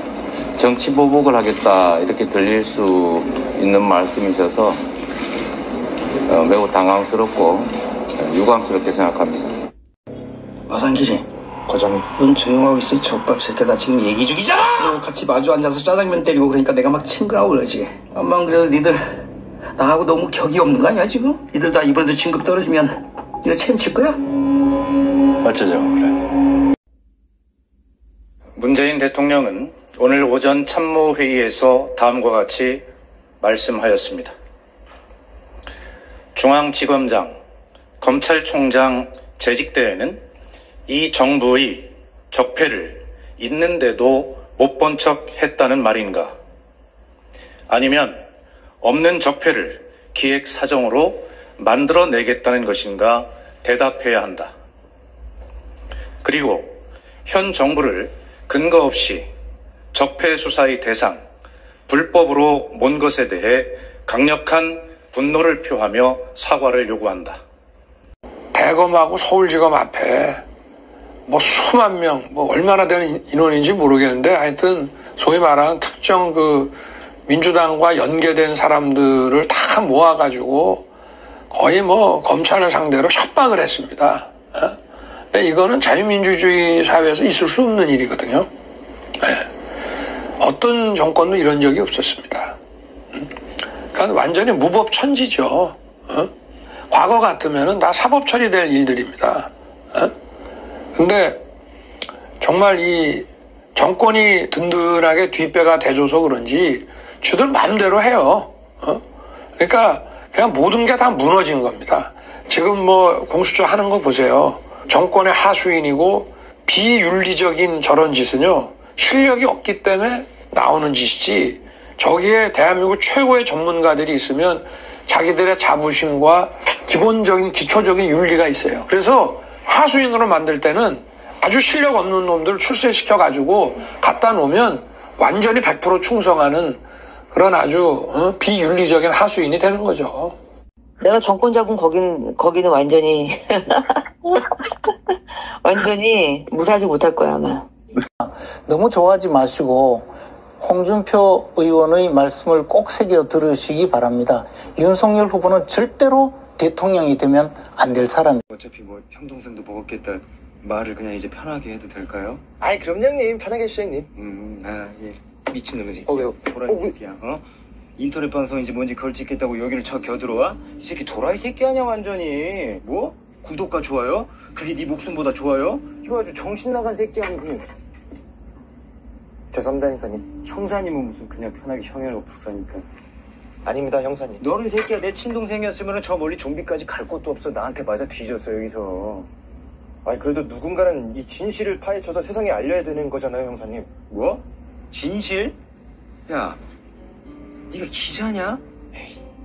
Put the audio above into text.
정치 보복을 하겠다 이렇게 들릴 수 있는 말씀이셔서 어, 매우 당황스럽고 유감스럽게 생각합니다. 마산길이 과장님 넌 조용하고 있어 이 족밥 새끼야 나 지금 얘기 중이잖아 그리고 같이 마주 앉아서 짜장면 때리고 그러니까 내가 막 친근하고 그러지 엄마는 그래도 니들 나하고 너무 격이 없는 거 아니야 지금? 니들 다 이번에도 진급 떨어지면 이거 책임질 거야? 어쩌자고 그래. 문재인 대통령은 오늘 오전 참모회의에서 다음과 같이 말씀하였습니다. 중앙지검장, 검찰총장 재직대에는 이 정부의 적폐를 있는데도 못 본 척 했다는 말인가? 아니면 없는 적폐를 기획사정으로 만들어내겠다는 것인가 대답해야 한다. 그리고 현 정부를 근거 없이 적폐 수사의 대상, 불법으로 몬 것에 대해 강력한 분노를 표하며 사과를 요구한다. 대검하고 서울지검 앞에 뭐 수만 명, 뭐 얼마나 되는 인원인지 모르겠는데 하여튼 소위 말하는 특정 그 민주당과 연계된 사람들을 다 모아가지고 거의 뭐 검찰을 상대로 협박을 했습니다. 어? 근데 이거는 자유민주주의 사회에서 있을 수 없는 일이거든요. 예. 어떤 정권도 이런 적이 없었습니다. 음? 그러니까 완전히 무법천지죠. 어? 과거 같으면은 다 사법 처리될 일들입니다. 어? 근데 정말 이 정권이 든든하게 뒷배가 돼줘서 그런지 주들 마음대로 해요. 어? 그러니까 그냥 모든 게 다 무너진 겁니다. 지금 뭐 공수처 하는 거 보세요. 정권의 하수인이고 비윤리적인 저런 짓은요. 실력이 없기 때문에 나오는 짓이지 저기에 대한민국 최고의 전문가들이 있으면 자기들의 자부심과 기본적인 기초적인 윤리가 있어요. 그래서 하수인으로 만들 때는 아주 실력 없는 놈들 출세시켜 가지고 갖다 놓으면 완전히 100% 충성하는 그런 아주 어? 비윤리적인 하수인이 되는 거죠. 내가 정권 잡은 거긴 거기는 완전히 완전히 무사하지 못할 거야 아마. 너무 좋아하지 마시고 홍준표 의원의 말씀을 꼭 새겨 들으시기 바랍니다. 윤석열 후보는 절대로 대통령이 되면 안 될 사람입니다. 어차피 뭐 형 동생도 먹었겠다. 말을 그냥 이제 편하게 해도 될까요? 아이 그럼요 형님 편하게 해주세요 형님 음, 아, 예. 미친놈의 새끼. 어, 왜요? 도라이 어, 왜? 새끼야, 어? 인터넷 방송인지 뭔지 그걸 찍겠다고 여기를 쳐 겨들어와? 이 새끼 도라이 새끼 아니야, 완전히. 뭐? 구독과 좋아요? 그게 네 목숨보다 좋아요? 이거 아주 정신 나간 새끼 아니고. 죄송합니다 형사님 형사님은 무슨 그냥 편하게 형이라고 부르니까. 아닙니다 형사님 너는 이 새끼야 내 친동생이었으면 저 멀리 좀비까지 갈 곳도 없어. 나한테 맞아 뒤졌어, 여기서. 아니 그래도 누군가는 이 진실을 파헤쳐서 세상에 알려야 되는 거잖아요 형사님 뭐? 진실? 야, 네가 기자냐?